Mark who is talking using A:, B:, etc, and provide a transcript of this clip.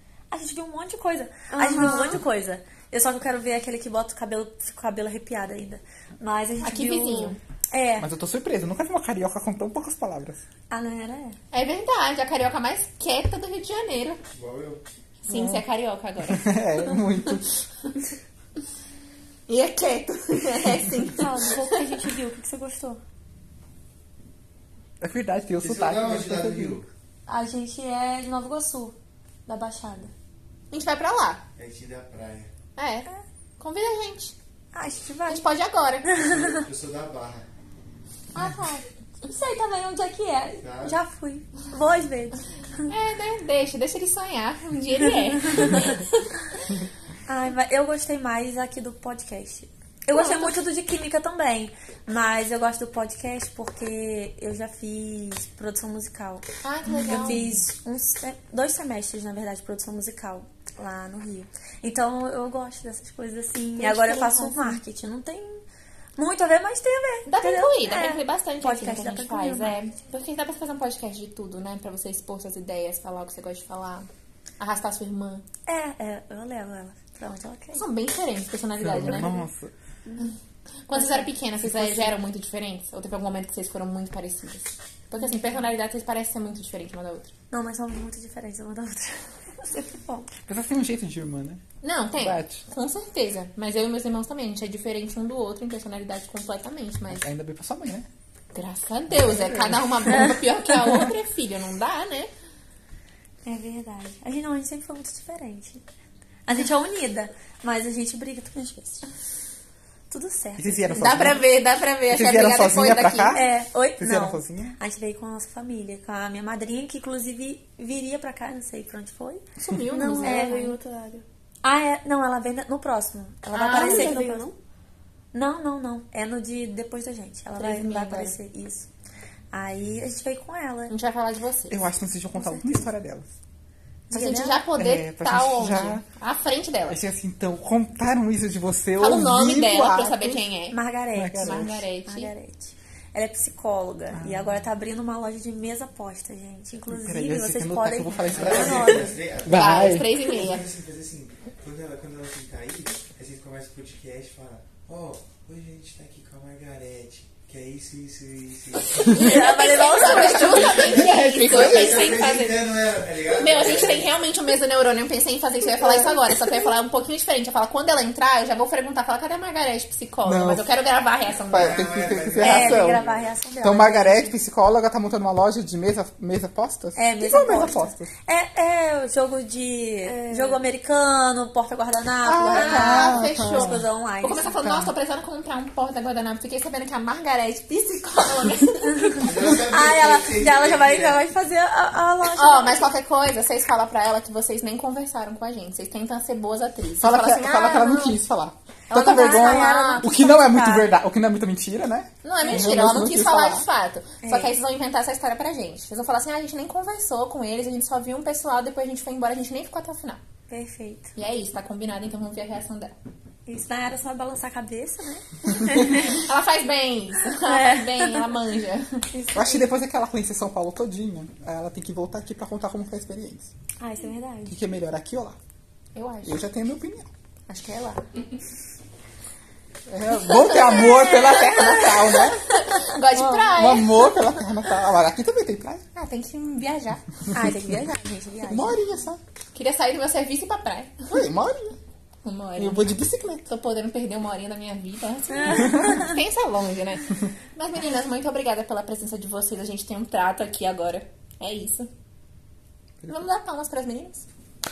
A: A gente viu um monte de coisa. A gente viu um monte de coisa. Eu só não quero ver aquele que bota o cabelo, fica o cabelo arrepiado ainda. Mas a gente
B: Aqui
A: viu...
B: vizinho.
A: É.
C: Mas eu tô surpresa, eu nunca vi uma carioca com tão poucas palavras.
A: A Nayara é.
B: É verdade, a carioca mais quieta do Rio de Janeiro.
D: Igual eu.
B: Sim, você é carioca agora.
C: É, muito.
B: E é quieto. É sim.
A: Fala um pouco que a gente viu, o que, que você gostou?
C: É verdade, tem o
D: Isso
C: sotaque.
D: não é uma
C: mas
D: cidade do
C: percebi.
D: Rio.
A: A gente é de Nova Iguaçu, da Baixada.
B: A gente vai pra lá.
D: É aqui da praia.
B: É. Convida a gente.
A: Ah, a gente
B: A
A: vai.
B: gente pode ir agora. É,
D: Eu sou da Barra.
A: Ah, tá. Não sei também onde é que é.
D: Tá.
A: Já fui. Vou às vezes.
B: É, né? Deixa, deixa ele sonhar. Um dia ele é.
A: Ai, mas eu gostei mais aqui do podcast. Eu gostei muito do de química também, mas eu gosto do podcast porque eu já fiz produção musical.
B: Ah, que
A: Eu
B: legal.
A: fiz um se- dois semestres, na verdade, de produção musical lá no Rio. Então eu gosto dessas coisas assim. E agora eu faço um marketing. Não tem muito a ver, mas tem a ver.
B: Dá pra
A: entendeu?
B: incluir, dá pra
A: É.
B: incluir bastante
A: podcast
B: aqui no que a
A: dá pra
B: gente
A: incluir, né?
B: faz, é. Porque dá pra você fazer um podcast de tudo, né? Pra você expor suas ideias, falar o que você gosta de falar, arrastar sua irmã.
A: É, é, eu levo ela. Pra onde ela quer. ir.
B: São bem diferentes personalidades, né?
C: Nossa.
B: Quando vocês eram pequenas, vocês
A: Tipo assim.
B: já eram muito diferentes? Ou teve algum momento que vocês foram muito parecidas? Porque assim, personalidade vocês parecem ser muito diferentes uma da outra.
A: Não, mas são muito diferentes uma da outra. Sempre bom.
C: Mas você tem um jeito de irmã, né?
B: Não, tem.
C: Bate.
B: Com certeza. Mas eu e meus irmãos também, a gente é diferente um do outro em personalidade completamente, mas
C: Ainda bem pra sua mãe, né?
B: graças a Deus, é cada uma bomba pior que a outra, filha, não dá, né?
A: É verdade. A gente não, a gente sempre foi muito diferente. A gente é unida, mas a gente briga todas as vezes. Tudo certo.
C: E vocês vieram
B: Dá
C: sozinha?
B: pra ver, dá pra ver.
C: Vocês
B: Acho que é
C: vieram
B: brigar depois
C: sozinha pra
B: daqui.
C: cá?
A: É, oi?
C: Vocês
A: não.
C: vieram sozinha?
A: A gente veio com a nossa família, com a minha madrinha, que inclusive viria pra cá, não sei pra onde foi.
B: Sumiu,
A: Não,
B: não
A: é,
E: Ela veio em outro horário.
A: Ah, é. Não, ela vem na- no próximo. Ela vai
B: Ah,
A: aparecer
E: não
A: aqui no
E: veio,
A: próximo. Não, não, não. É no de depois da gente. Ela
B: Três
A: vai,
B: e meia
A: vai
B: agora.
A: aparecer. Isso. Aí a gente veio com ela.
B: A gente vai falar de vocês.
C: Eu acho que vocês vão contar alguma história dela.
B: Pra
A: Dia
B: gente
A: dela?
B: já poder
C: É, pra
B: estar
C: gente
B: onde?
C: já-
B: À frente
C: Eu
B: dela.
C: achei assim, então, contaram isso de você.
B: Fala o
C: ouvi
B: nome dela pra eu
C: boatos.
B: saber quem é.
A: Margarete.
C: Margarete. Ah.
B: Margarete.
A: Margarete. Ela é psicóloga e agora tá abrindo uma loja de mesa aposta, gente. Inclusive,
C: Peraí, eu sei
A: vocês
C: que eu vou-
A: podem.
C: eu vou falar isso pra
A: Olha o
C: ela.
A: nome.
C: É
D: né?
C: Vai.
B: às três e meia.
D: Assim, fazer assim, quando ela, quando ela sentar aí, a gente começa o podcast e fala, ó, hoje a gente tá aqui com a Margarete, que é isso, isso, isso, isso.
A: Ela vai levar os
B: Mas justamente é isso. Eu
D: Eu
B: pensei em fazer.
D: apresentando ela, tá ligado?
B: Meu, a gente tem realmente o mesmo neurônio. Eu pensei em fazer isso. Eu ia falar isso agora. Só que eu ia falar um pouquinho diferente. Eu ia falar, quando ela entrar, eu já vou perguntar. Fala, cadê a Margarete, psicóloga?
C: Não.
B: Mas eu quero gravar a reação
C: Vai,
B: dela.
C: tem que tem que ser
D: É,
A: É, tem que
C: reação.
A: gravar a reação dela.
C: Então, Margarete, psicóloga, tá montando uma loja de mesa, mesa postas?
A: É,
C: O que
A: mesa
C: que é uma mesa
A: aposta.
C: postas?
A: É, é o jogo de. Jogo americano, porta guardanapo,
B: É.
C: tá,
B: Ah,
A: guardanapo.
B: fechou.
A: essas coisas online.
B: Vou começar falando, nossa, tô precisando comprar um porta-guardanapo. Fiquei sabendo que a Margarete, psicóloga.
D: Eu também
A: Ah, ela,
D: pensei
A: já, ela já, vai,
D: nisso,
A: já vai fazer a, a loja.
B: Ó, mas qualquer coisa, vocês falam pra ela que vocês nem conversaram com a gente. Vocês tentam ser boas atrizes.
C: Fala,
B: Vocês
C: que,
B: falam
C: é,
B: assim,
C: fala
B: "Ah,
C: que ela não,
B: não. É
C: quis falar.
B: Ela
C: Tanta
B: não quis
C: vergonha.
B: falar,
C: o que não é muito
A: falar.
C: verdade, o que não é muita mentira, né?
B: Não, é mentira,
C: Não,
B: ela
C: não
B: não quis
C: quis
B: falar É.
C: falar.
B: de fato. Só que aí vocês vão inventar essa história pra gente. Vocês vão falar assim, ah, a gente nem conversou com eles, a gente só viu um pessoal, depois a gente foi embora, a gente nem ficou até o final.
A: Perfeito.
B: E é isso, tá combinado, então vamos ver a reação dela.
A: Isso não era só balançar a cabeça, né?
B: Ela faz bem isso, ela faz bem, ela manja.
C: Eu acho que depois é que ela conhece São Paulo todinha, aí ela tem que voltar aqui pra contar como foi a experiência.
A: Ah, isso é
C: O
A: verdade.
C: que que é melhor, aqui ou lá?
B: Eu acho.
C: Eu já tenho a minha opinião.
B: Acho que é lá.
C: É, vou ter amor pela terra
B: Tá
C: natal, né?
B: Gosta de
C: Um
B: praia.
C: amor pela terra natal. Agora, aqui também tem praia.
B: Ah, tem que viajar.
A: Ah, tem que viajar, gente, viaja.
C: Uma horinha só.
B: Queria sair do meu serviço e ir pra praia.
C: Oi, uma horinha.
B: Uma hora.
C: Eu vou de bicicleta.
B: Tô podendo perder uma horinha da minha vida. assim. Pensa longe, né? Mas, meninas, muito obrigada pela presença de vocês. A gente tem um trato aqui agora. É isso. Vamos dar palmas pras meninas?